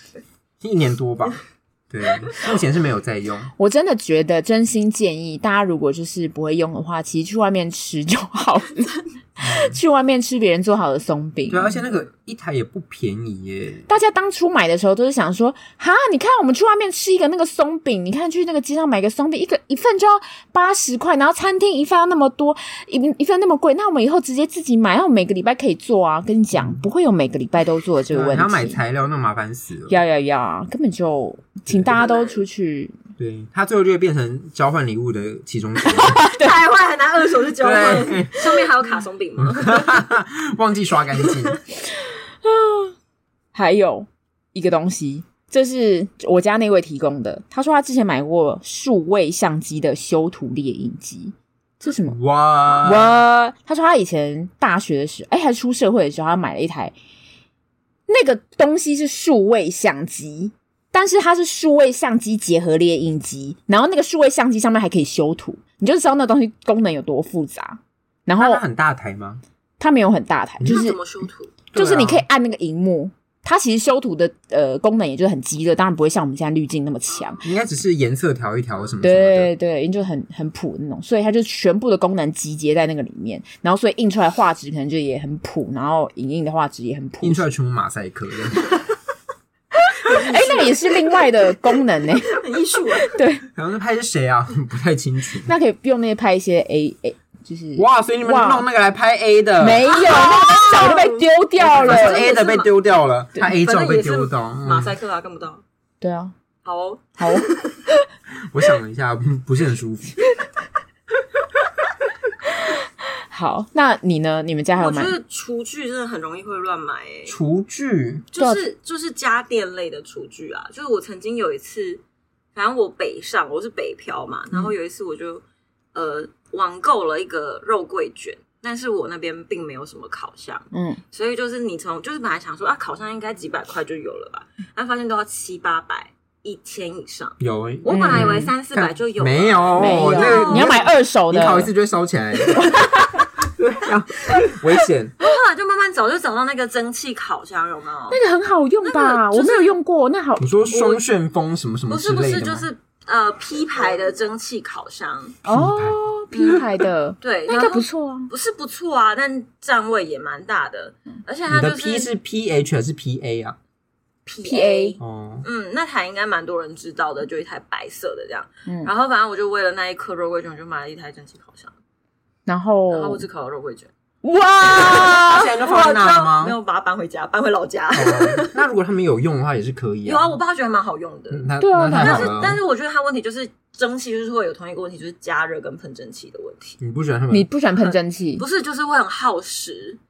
一年多吧，对，目前是没有在用。我真的觉得，真心建议大家，如果就是不会用的话，其实去外面吃就好了。 去外面吃别人做好的松饼嗯对，。啊而且那个一台也不便宜耶，大家当初买的时候都是想说，哈，你看我们去外面吃一个那个松饼，你看去那个街上买个松饼，一个一份就要八十块，然后餐厅一份要那么多，一一份那么贵，那我们以后直接自己买，那我每个礼拜可以做啊。跟你讲，不会有每个礼拜都做的这个嗯对啊问还要买题。材料，那麻烦死了。要要要，根本就请大家都出去对，它最后就会变成交换礼物的其中之一。太坏，还拿二手去交换，对，上面还有卡松饼吗？嗯忘记刷干净。还有一个东西，这是我家那位提供的，他说他之前买过数位相机的修图猎影机，这什么？哇，哇！他说他以前大学的时候，哎、还是出社会的时候，他买了一台那个东西是数位相机，但是它是数位相机结合猎印机，然后那个数位相机上面还可以修图，你就知道那东西功能有多复杂。然那后它很大台吗？它没有很大台，就那是怎么修图？就是你可以对啊按那个荧幕，它其实修图的呃功能也就是很激烈，当然不会像我们现在滤镜那么强。应该只是颜色调一调什么什么的。对对，就很很普那种，所以它就全部的功能集结在那个里面，然后所以印出来画质可能就也很普，然后影印的画质也很普。印出来全部马赛克，哎，那个也是另外的功能 呢、很艺术啊！对，然后那拍是谁啊？ 不太清楚。那可以用那些拍一些 A A，就是哇，所以你们哇弄那个来拍 A 的，没有，那个早就被丢掉了反。正也是 A 的被丢掉了，对他 A 反照正被也是丢掉。马赛嗯，克啊，看不到。对啊，好哦，好哦，我想了一下，嗯不是很舒服。好，那你呢？你们家还有我买觉？得厨具真的很容易会乱买欸诶，厨具就是就是家电类的厨具啊。就是我曾经有一次，反正我北上，我是北漂嘛，嗯然后有一次我就呃网购了一个肉桂卷，但是我那边并没有什么烤箱，嗯，所以就是你从就是本来想说啊烤箱应该几百块就有了吧，但发现都要七八百、一千以上。有，我本来以为嗯三四百就有了没有，没有，那个你要买二手你的。烤一次就会烧起来，对啊，危险。后来就慢慢找，就找到那个蒸汽烤箱，有没嗯有？那个很好用吧？那个就是我没有用过，那好你说双旋风什么什么不之是不类的是，吗就是呃 P 牌的蒸汽烤箱，哦，拼排 的，对，那应然该后不错啊。不是不错啊，但站位也蛮大的，而且它你就的 P 是 P H 还是 P A 啊？ PA 哦，嗯，那台应该蛮多人知道的，就一台白色的这样。嗯，然后反正我就为了那一颗肉桂卷，我就买了一台蒸汽烤箱，然然后后我只烤了肉桂卷，哇它，现在就放在那了吗啊哦没？有把它搬回家， 搬回老家。哦那如果他们有用的话，也是可以有啊，我爸觉得蛮好用的，嗯那对啊那太但好是了。但是我觉得它问题就是蒸汽就是会有同一个问题，就是加热跟喷蒸汽的问题，你不喜欢他们？你不喜欢喷蒸汽不是就是会很耗时。